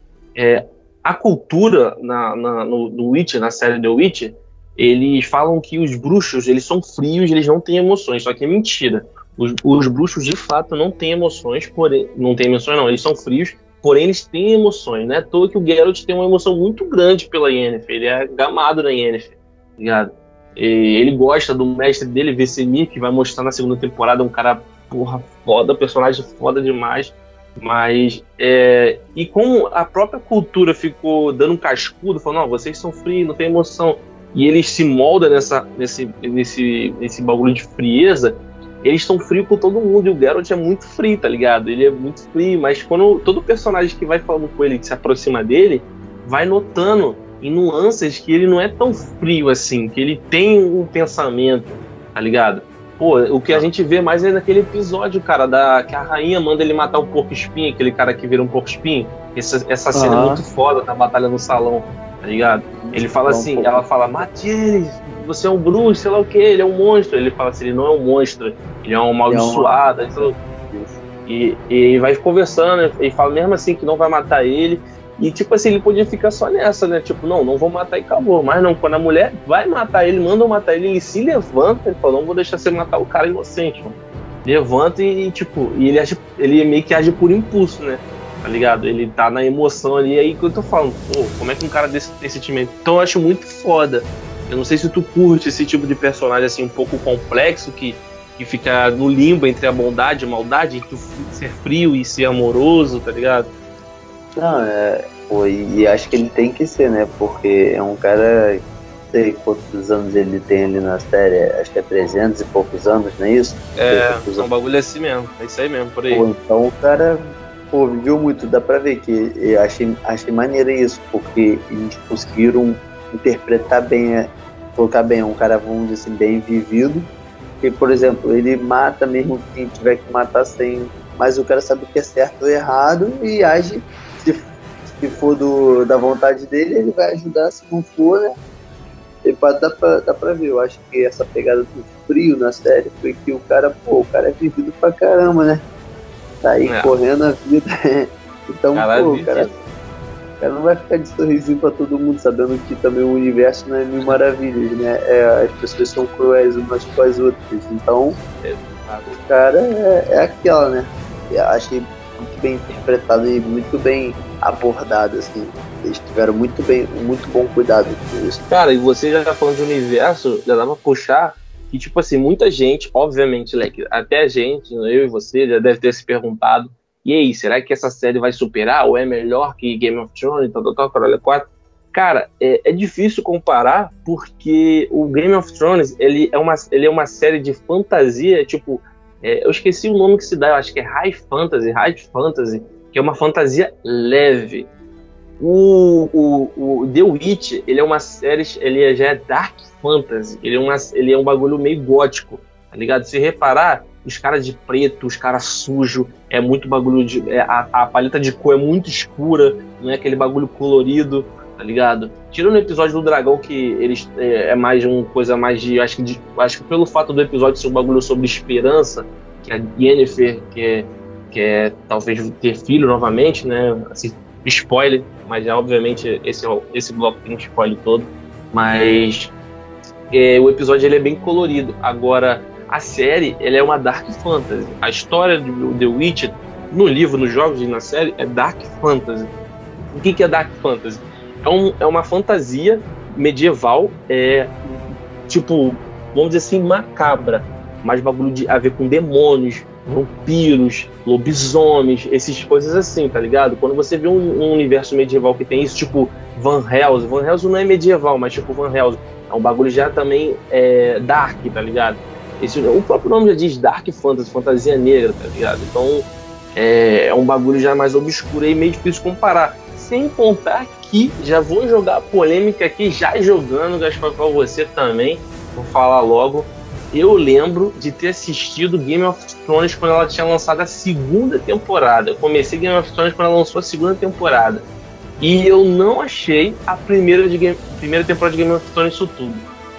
é, a cultura na, na, no, no na série The Witcher, eles falam que os bruxos, eles são frios, eles não têm emoções, só que é mentira. Os, os bruxos, de fato, não têm emoções, porém, não têm emoções não, eles são frios, porém eles têm emoções, né? À toa que o Geralt tem uma emoção muito grande pela Yennefer, ele é gamado na Yennefer ligado? E ele gosta do mestre dele, Vesemir, que vai mostrar na segunda temporada um cara, porra, foda, personagem foda demais. Mas, é, e como a própria cultura ficou dando um cascudo, falando, não, vocês são frios, não tem emoção, e eles se moldam nessa, nesse, nesse, nesse bagulho de frieza, eles estão frios com todo mundo, e o Geralt é muito frio, tá ligado? Ele é muito frio, mas quando todo personagem que vai falando com ele, que se aproxima dele, vai notando em nuances que ele não é tão frio assim, que ele tem um pensamento, tá ligado? Pô, o que a gente vê mais é naquele episódio, cara, da que a rainha manda ele matar o porco espinho, aquele cara que vira um porco espinho. Essa, essa cena é muito foda da batalha no salão, tá ligado? Ele fala assim, ela fala, Matias, você é um bruxo, sei lá o que, ele é um monstro. Ele fala assim, ele não é um monstro, ele é um amaldiçoado, sei lá o e, e vai conversando, e fala mesmo assim que não vai matar ele. E tipo assim, ele podia ficar só nessa, né? Tipo, não, não vou matar e acabou. Mas não, quando a mulher vai matar ele, manda matar ele, ele se levanta, ele fala, não vou deixar você matar o cara inocente, mano. Levanta e, tipo, e ele, age, ele meio que age por impulso, né? Tá ligado? Ele tá na emoção ali, aí que eu tô falando, pô, como é que um cara desse tem sentimento? Então eu acho muito foda. Eu não sei se tu curte esse tipo de personagem assim, um pouco complexo, que que fica no limbo entre a bondade e a maldade, entre ser frio e ser amoroso, tá ligado? Não, é. Pô, e, e acho que ele tem que ser, né? Porque é um cara. Não sei quantos anos ele tem ali na série, acho que é 300 e poucos anos, não é isso? É, é um bagulho assim mesmo, é isso aí mesmo, por aí. Pô, então o cara, pô, viveu muito, dá pra ver que eu achei, achei maneiro isso, porque eles conseguiram interpretar bem, é, colocar bem, é um cara, vamos dizer assim, bem vivido, que, por exemplo, ele mata mesmo quem tiver que matar sem, mas o cara sabe o que é certo ou errado e age, se, se for do, da vontade dele, ele vai ajudar, se não for, né, e pá, dá, pra, dá pra ver, eu acho que essa pegada do frio na série foi que o cara, pô, o cara é vivido pra caramba, né? Tá aí É. correndo a vida. então, Cara, pô, o cara, o cara não vai ficar de sorrisinho pra todo mundo, sabendo que também o universo não é mil maravilhas, né? É, as pessoas são cruéis umas com as outras. Então, o cara é, é aquela, né? Eu achei muito bem interpretado e muito bem abordado, assim. Eles tiveram muito bem, muito bom cuidado com isso. Cara, e você já tá falando de universo, já dá pra puxar que, tipo assim, muita gente, obviamente, Leque, até a gente, eu e você, já deve ter se perguntado, e aí, será que essa série vai superar ou é melhor que Game of Thrones, tal, tal, tal, caralho, 4? Cara, é, é difícil comparar porque o Game of Thrones, ele é uma, ele é uma série de fantasia, tipo, é, eu esqueci o nome que se dá, eu acho que é High Fantasy, High Fantasy, que é uma fantasia leve. O, o, o The Witch, ele é uma série, ele já é Dark Fantasy, ele é, uma, ele é um bagulho meio gótico, tá ligado? Se reparar, os caras de preto, os caras sujos, é muito bagulho de. é, a, a paleta de cor é muito escura, não é aquele bagulho colorido, tá ligado? Tirando o episódio do dragão, que eles é, é mais uma coisa mais de. Acho que, de, acho que pelo fato do episódio ser um bagulho sobre esperança, que a Yennefer quer, quer talvez ter filho novamente, né? Assim, spoiler, mas já obviamente esse, esse bloco tem um spoiler todo. Mas é, o episódio ele é bem colorido. Agora, a série ele é uma Dark Fantasy. A história do The Witcher, no livro, nos jogos e na série, é Dark Fantasy. O que, que é Dark Fantasy? É, um, é uma fantasia medieval, é, tipo, vamos dizer assim, macabra. Mais bagulho de, a ver com demônios, vampiros, lobisomens, essas coisas assim, tá ligado? Quando você vê um, um universo medieval que tem isso, tipo Van Helsing, Van Helsing não é medieval, mas tipo Van Helsing, é um bagulho já também é, dark, tá ligado? Esse, o próprio nome já diz Dark Fantasy, fantasia negra, tá ligado? Então é, é um bagulho já mais obscuro e meio difícil comparar. Sem contar que já vou jogar a polêmica aqui, já jogando, Gaspar, pra você também, vou falar logo. Eu lembro de ter assistido Game of Thrones quando ela tinha lançado a segunda temporada. Eu comecei Game of Thrones quando ela lançou a segunda temporada. E eu não achei a primeira, de Game, primeira temporada de Game of Thrones isso tudo.